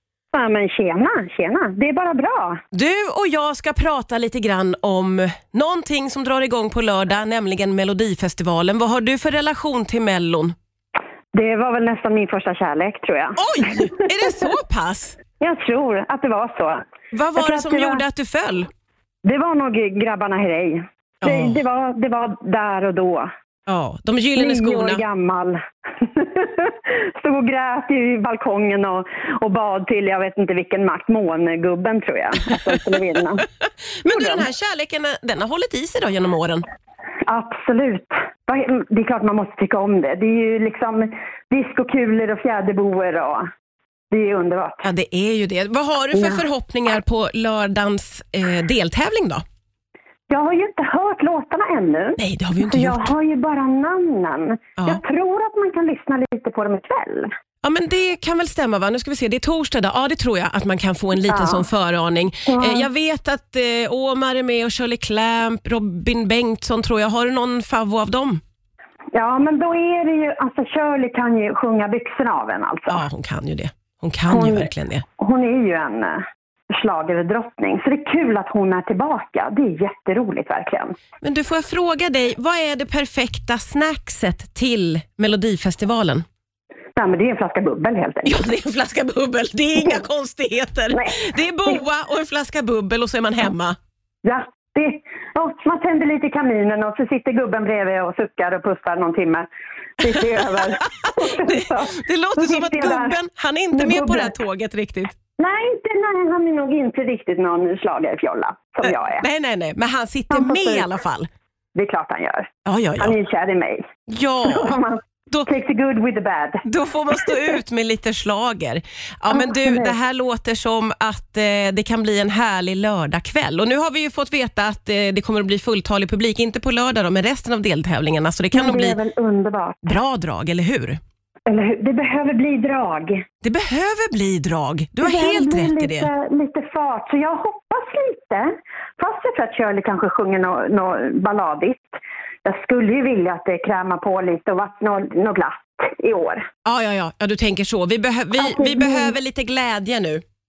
Ja, men tjena, tjena. Det är bara bra. Du och jag ska prata lite grann om någonting som drar igång på lördag, nämligen Melodifestivalen. Vad har du för relation till Mellon? Det var väl nästan min första kärlek, tror jag. Oj, är det så pass? Jag tror att det var så. Vad Jag var tror det att som det var- gjorde att du föll? Det var nog grabbarna Herrey. Ja. Det, det, var, det var där och då. Ja, de gyllene Nio år skorna. gammal. Stod och grät i balkongen och, och bad till, jag vet inte vilken makt, mångubben tror jag att de skulle vinna. Men du, den här kärleken, den har hållit i sig då genom åren? Absolut. Vad- Det är klart man måste tycka om det. Det är ju liksom diskokulor och fjäderboer och det är underbart. Ja, det är ju det. Vad har du för Ja. förhoppningar på lördagens eh, deltävling då? Jag har ju inte hört låtarna ännu. Nej, det har vi ju inte Så jag gjort. har ju bara namnen. Ja. Jag tror att man kan lyssna lite på dem ikväll. Ja, men det kan väl stämma va? Nu ska vi se, det är torsdag idag. Ja, det tror jag att man kan få en liten Ja. sån föraning. Ja. Eh, jag vet att eh, Omar är med och Shirley Clamp, Robin Bengtsson tror jag. Har du någon favvo av dem? Ja, men då är det ju, alltså Shirley kan ju sjunga byxorna av en alltså. Ja, hon kan ju det. Hon kan ju Hon- verkligen det. Hon är ju en eh, schlagerdrottning, så det är kul att hon är tillbaka. Det är jätteroligt verkligen. Men du, får jag fråga dig, vad är det perfekta snackset till Melodifestivalen? Nej, men det är en flaska bubbel helt enkelt. Ja, det är en flaska bubbel. Det är inga konstigheter. Oh. Nej. Det är boa och en flaska bubbel och så är man hemma. Ja, det, ja, man tänder lite i kaminen och så sitter gubben bredvid och suckar och pussar någon timme. Tills det är över. Så. Det låter Då som att sitter jag där. gubben, han är inte Med med på bubbel. det här tåget riktigt. Nej, inte, nej, han är nog inte riktigt någon schlagerfjolla som jag är. Nej, nej, nej, men han sitter Han får med se. i alla fall. Det är klart han gör. Ja, ja, Han är ja. ju kär i mig. ja. Man Då, Take the good with the bad. då får man stå ut med lite slager. Ja, men du, Absolut. det här låter som att eh, det kan bli en härlig lördagkväll. Och nu har vi ju fått veta att eh, det kommer att bli fulltalig publik, inte på lördag då, men resten av deltävlingarna, så det kan nog Det är bli väl underbart. bra drag, eller hur? Eller hur? Det behöver bli drag. Det behöver bli drag. Du har behöver helt bli rätt i lite, det. Lite fart. Så jag hoppas lite. Fast jag tror att Shirley kanske sjunger något nå balladigt. Jag skulle ju vilja att det krämar på lite och varit något nå glatt i år. Ja, ja, ja, ja du tänker så. Vi, behö- vi, Alltså, vi det- behöver lite glädje nu.